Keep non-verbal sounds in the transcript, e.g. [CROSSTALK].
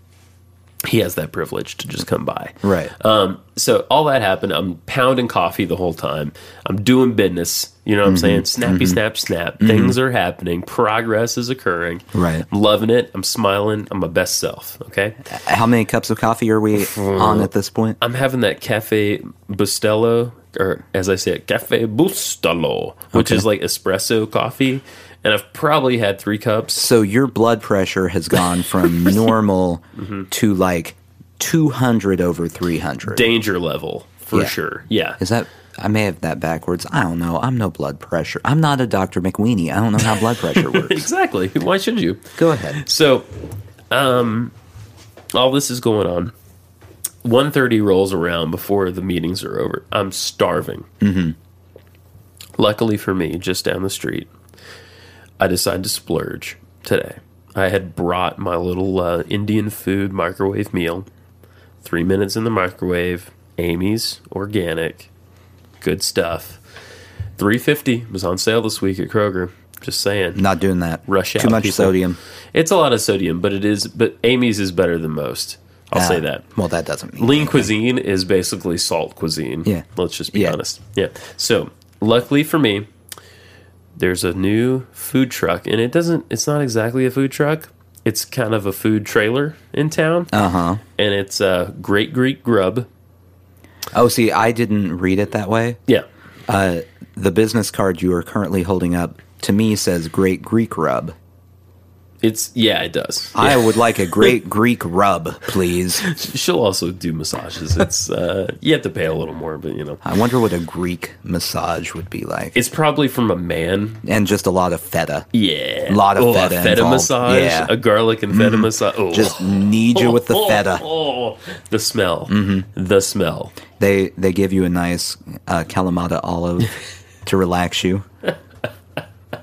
he has that privilege to just come by. Right. Um, so all that happened. I'm pounding coffee the whole time. I'm doing business. You know Mm-hmm. what I'm saying? Snappy, snap, snap. Things are happening. Progress is occurring. Right. I'm loving it. I'm smiling. I'm my best self. Okay. How many cups of coffee are we on at this point? I'm having that Cafe Bustelo, or as I say it, Cafe Bustelo, which is like espresso coffee. And I've probably had three cups. So your blood pressure has gone [LAUGHS] from Mm-hmm. normal to like 200 over 300. Danger level, for Yeah. sure. Yeah. Is that I may have that backwards. I don't know. I'm no blood pressure. I'm not a Dr. McWeeny. I don't know how blood pressure [LAUGHS] works. Exactly. Why should you? Go ahead. So, um, all this is going on. 1.30 rolls around before the meetings are over. I'm starving. Mm-hmm. Luckily for me, just down the street, I decided to splurge today. I had brought my little uh, Indian food microwave meal. Three minutes in the microwave. Amy's organic, good stuff. 350 was on sale this week at Kroger. Just saying. Not doing that. Rush Too out, much people. sodium. It's a lot of sodium, but it is. But Amy's is better than most. I'll Ah, say that. Well, that doesn't mean. Lean cuisine is basically salt cuisine. Yeah. Let's just be Yeah. honest. Yeah. So luckily for me, there's a new food truck, and it doesn't. It's not exactly a food truck. It's kind of a food trailer in town, Uh-huh. and it's uh, Great Greek Grub. Oh, see, I didn't read it that way. Yeah. Uh, the business card you are currently holding up to me says Great Greek Rub. It's yeah, it does. I would like a [LAUGHS] Great Greek Rub, please. She'll also do massages. It's uh, you have to pay a little more, but you know, I wonder what a Greek massage would be like. it's probably from a man and just a lot of [LAUGHS] feta. Yeah. Lot of oh, feta A feta involved. massage. Yeah. Mm-hmm. A garlic and feta massage. Oh. Just knead you [LAUGHS] with the Oh, feta. Mm-hmm. Oh, the smell. The smell. They they give you a nice uh, Kalamata [LAUGHS] olive to relax you.